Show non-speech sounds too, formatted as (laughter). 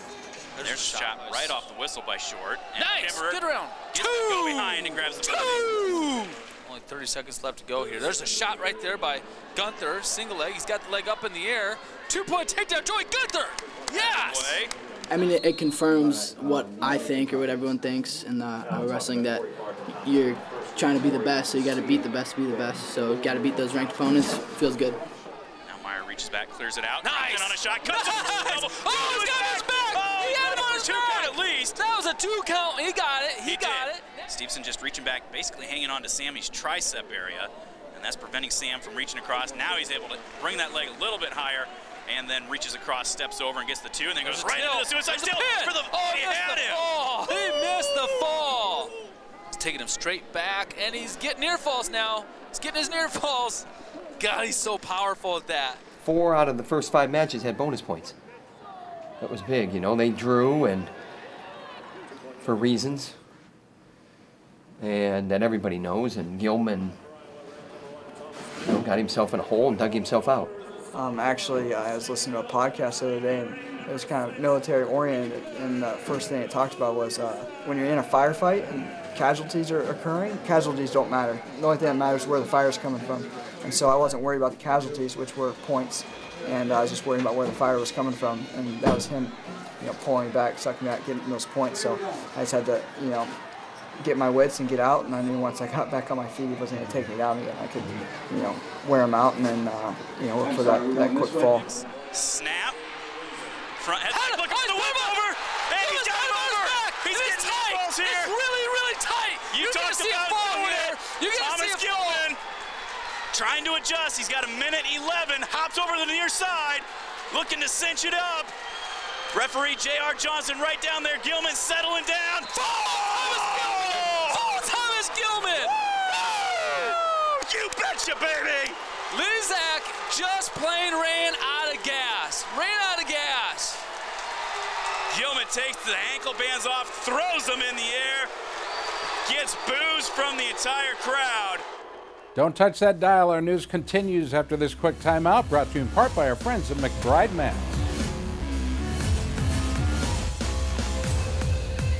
There's, There's a shot right off the whistle by Short. And nice, good round. Two. Go behind and grabs the Two. Only 30 seconds left to go here. There's a shot right there by Gunther, single leg. He's got the leg up in the air. Two-point takedown, Joey Gunther. Yes. I mean, it, it, confirms what I think or what everyone thinks in uh, wrestling that you're trying to be the best, so you got to beat the best to be the best. So got to beat those ranked opponents. Feels good. Now Meyer reaches back, clears it out. Nice. on a shot. Cuts (laughs) nice. Oh, he's got his back. Oh, he had him on his two back. count at least. That was a two count. He got it. He, he got did. it. Stevenson just reaching back, basically hanging on to Sammy's tricep area, and that's preventing Sam from reaching across. Now he's able to bring that leg a little bit higher and then reaches across, steps over, and gets the two, and then goes right into the suicide still for the. Oh, he, he had the him. Fall. He missed the fall. He's taking him straight back, and he's getting near falls now. He's getting his near falls. God, he's so powerful at that. Four out of the first five matches had bonus points. That was big, you know. They drew, and for reasons, and that everybody knows, and Gilman you know, got himself in a hole and dug himself out. Um, actually, I was listening to a podcast the other day, and it was kind of military oriented. And the first thing it talked about was uh, when you're in a firefight and casualties are occurring, casualties don't matter. The only thing that matters is where the fire is coming from. And so I wasn't worried about the casualties, which were points, and I was just worried about where the fire was coming from. And that was him, you know, pulling back, sucking out, getting those points. So I just had to, you know, get my wits and get out. And I knew once I got back on my feet, he wasn't going to take me down again. I could, you know, wear him out and then, uh, you know, look for that, that quick fall. Snap. Front head back, look the whip over. And he's over. He's getting tight. balls here. It's really, really tight. You You're talked see about a fall doing here. it. You're going to see a Gilman fall. trying to adjust. He's got a minute 11. Hops over to the near side. Looking to cinch it up. Referee J.R. Johnson right down there. Gilman settling down. Fall! Fall Thomas Gilman! Woo! You baby! Lizak just plain ran out of gas. Ran out of gas. Gilman takes the ankle bands off, throws them in the air, gets boos from the entire crowd. Don't touch that dial. Our news continues after this quick timeout, brought to you in part by our friends at McBride Mats.